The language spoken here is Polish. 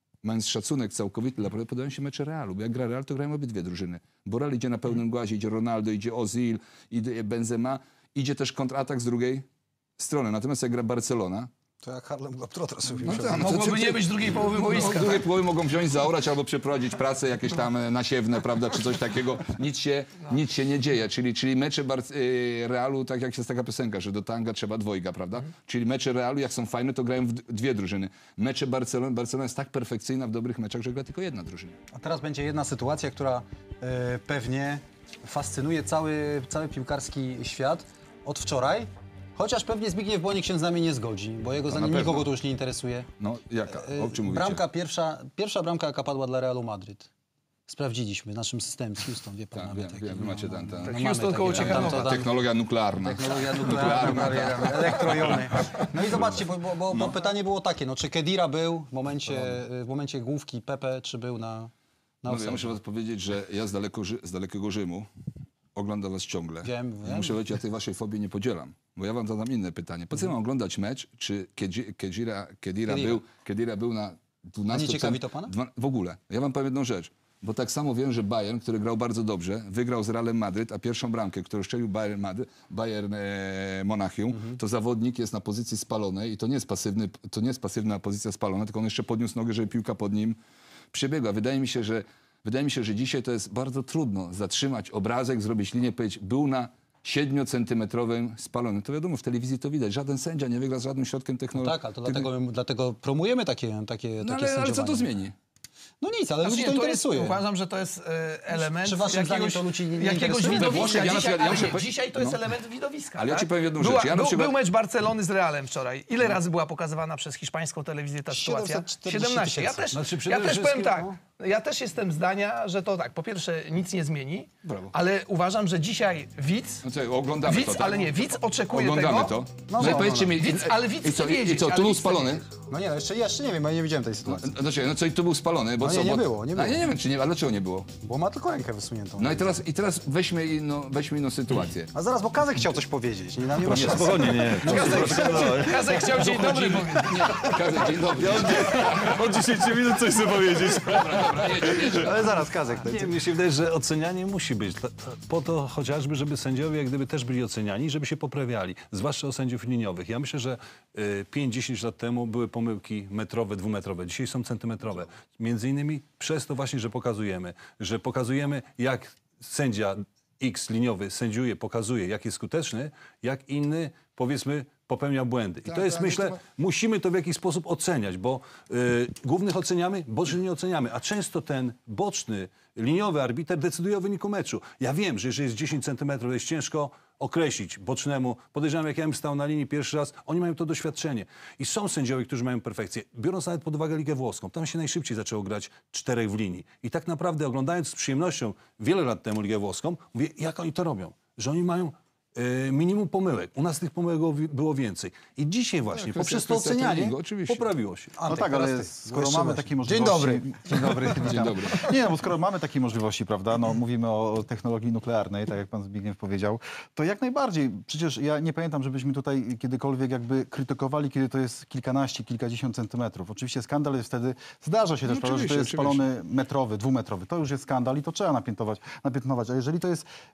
mając szacunek całkowity dla Real, podobają się mecze Realu. Bo jak gra Real, to grają obydwie drużyny. Bo Real idzie na pełnym głazie, idzie Ronaldo, idzie Ozil, idzie Benzema, idzie też kontratak z drugiej strony. Natomiast jak gra Barcelona, To jak Harlem Globetrotters no tak, no to- Mogłoby nie być drugiej połowy no, boiska. w drugiej połowie mogą wziąć, zaorać albo przeprowadzić pracę jakieś tam e, nasiewne, prawda, czy coś takiego. Nic się, nic się nie dzieje. Czyli, czyli mecze Bar- y, Realu, tak jak jest taka piosenka, że do tanga trzeba dwojga, prawda? Czyli mecze Realu, jak są fajne, to grają w dwie drużyny. Mecze Barcelony, Barcelona jest tak perfekcyjna w dobrych meczach, że gra tylko jedna drużyna. A teraz będzie jedna sytuacja, która e, pewnie fascynuje cały, cały piłkarski świat od wczoraj. Chociaż pewnie Zbigniew Bonik się z nami nie zgodzi, bo jego zdaniem pewno. nikogo to już nie interesuje. No, jaka? E, O czym mówicie? Bramka pierwsza, pierwsza bramka, jaka padła dla Realu Madryt. Sprawdziliśmy naszym systemem z Houston, wie pan. Tak, mamy wiem, wiem, wy macie tam- tam- no, Tak, Houston koło tam- tam Ciechanowa. to tam- Technologia nuklearna. Technologia nuklearna, elektrojony. No i zobaczcie, bo, bo, bo, bo pytanie było takie, no czy Kedira był w momencie, w momencie główki Pepe, czy był na, na No, ja muszę was powiedzieć, że ja z, daleko, z dalekiego Rzymu oglądam was ciągle. Wiem, wiem. muszę powiedzieć, ja tej waszej fobii nie podzielam. Bo ja wam zadam inne pytanie. Po co mam oglądać mecz, czy Kedzi- Kedira, Kedira, Kedira. był, Kedira był na 12... A nie ciekawi to pana? Dwa, w ogóle. Ja wam powiem jedną rzecz. Bo tak samo wiem, że Bayern, który grał bardzo dobrze, wygrał z Realem Madryt, a pierwszą bramkę, którą strzelił Bayern, Madryt, Bayern e, Monachium, Mhm. to zawodnik jest na pozycji spalonej i to nie, jest pasywny, to nie jest pasywna pozycja spalona, tylko on jeszcze podniósł nogę, żeby piłka pod nim przebiegła. Wydaje mi się, że Wydaje mi się, że dzisiaj to jest bardzo trudno zatrzymać obrazek, zrobić linię, powiedzieć, był na 7-centymetrowym spalonym. To wiadomo, w telewizji to widać. Żaden sędzia nie wygra z żadnym środkiem technologii. Tak, ale to dlatego, dlatego promujemy takie, takie, No takie ale, ale co to zmieni? No nic, ale Znaczy, ludzi to jest, interesuje. uważam, że to jest e, element Czy waszym jakiegoś, to ludzi nie- jakiegoś widowiska. Ja dzisiaj, ja muszę nie, dzisiaj to jest no. element widowiska. Ale ja tak? ci powiem jedną Była, rzecz. Ja był, przykład- był mecz Barcelony z Realem wczoraj. Ile razy była pokazywana przez hiszpańską telewizję ta sytuacja? 740 17. Ja też, Znaczy, ja też powiem tak. No. Ja też jestem zdania, że to tak, po pierwsze nic nie zmieni, Brawo. ale uważam, że dzisiaj widz, No co, oglądamy widz to, tak? ale nie, widz oczekuje Oglądamy tego. to. No, No, i no, powiedzcie no. mi, Widz, ale widz i co, chce i, i wiedzieć, co, ale tu był widz chce spalony? No nie, no jeszcze, jeszcze nie wiem, bo ja nie widziałem tej sytuacji. Znaczy, no co, i tu był spalony, bo No co? nie, nie bo... było, nie było. A ja nie wiem, czy nie, ale dlaczego nie było? Bo ma tylko rękę wysuniętą. No i teraz, i teraz weźmy, inną, weźmy inną sytuację. A zaraz, bo Kazek chciał coś powiedzieć. Nie, nie, Nie, spokojnie, nie. Kazek chciał dzień dobry powiedzieć. Kazek, dzień dobry. Od 10 minut coś chcę powiedzieć. Dobra. Ale zaraz, Kazek. Mnie się wydaje, że ocenianie musi być. Po to chociażby, żeby sędziowie jak gdyby też byli oceniani, żeby się poprawiali. Zwłaszcza o sędziów liniowych. Ja myślę, że y, 5-10 lat temu były pomyłki metrowe, dwumetrowe. Dzisiaj są centymetrowe. Między innymi przez to właśnie, że pokazujemy. Że pokazujemy, jak sędzia X liniowy sędziuje, pokazuje, jak jest skuteczny, jak inny, powiedzmy, popełnia błędy. I to jest, tak, myślę, to- musimy to w jakiś sposób oceniać, bo y, głównych oceniamy, bocznych nie oceniamy, a często ten boczny, liniowy arbiter decyduje o wyniku meczu. Ja wiem, że jeżeli jest 10 centymetrów, jest ciężko określić bocznemu. Podejrzewam, jak ja bym stał na linii pierwszy raz, oni mają to doświadczenie. I są sędziowie, którzy mają perfekcję. Biorąc nawet pod uwagę Ligę Włoską, tam się najszybciej zaczęło grać czterech w linii. I tak naprawdę oglądając z przyjemnością wiele lat temu Ligę Włoską, mówię, jak oni to robią? Że oni mają e, minimum pomyłek. U nas tych pomyłek było wi- było więcej. I dzisiaj właśnie, kwestia- poprzez to kwestia ocenianie, treningu, oczywiście. poprawiło się. No Antek, tak, teraz ale ty. skoro mamy weź. takie Dzień możliwości... dobry. Dzień dobry. Dzień witam. dobry. Nie, no bo skoro mamy takie możliwości, prawda, no mówimy o o technologii nuklearnej, tak jak pan Zbigniew powiedział, to jak najbardziej. Przecież ja nie pamiętam, żebyśmy tutaj kiedykolwiek jakby krytykowali, kiedy to jest kilkanaście, kilkadziesiąt centymetrów. Oczywiście skandal jest wtedy, zdarza się też, No prawda, że to jest oczywiście, spalony metrowy, dwumetrowy. To już jest skandal i to trzeba napiętować. napiętnować. A jeżeli to jest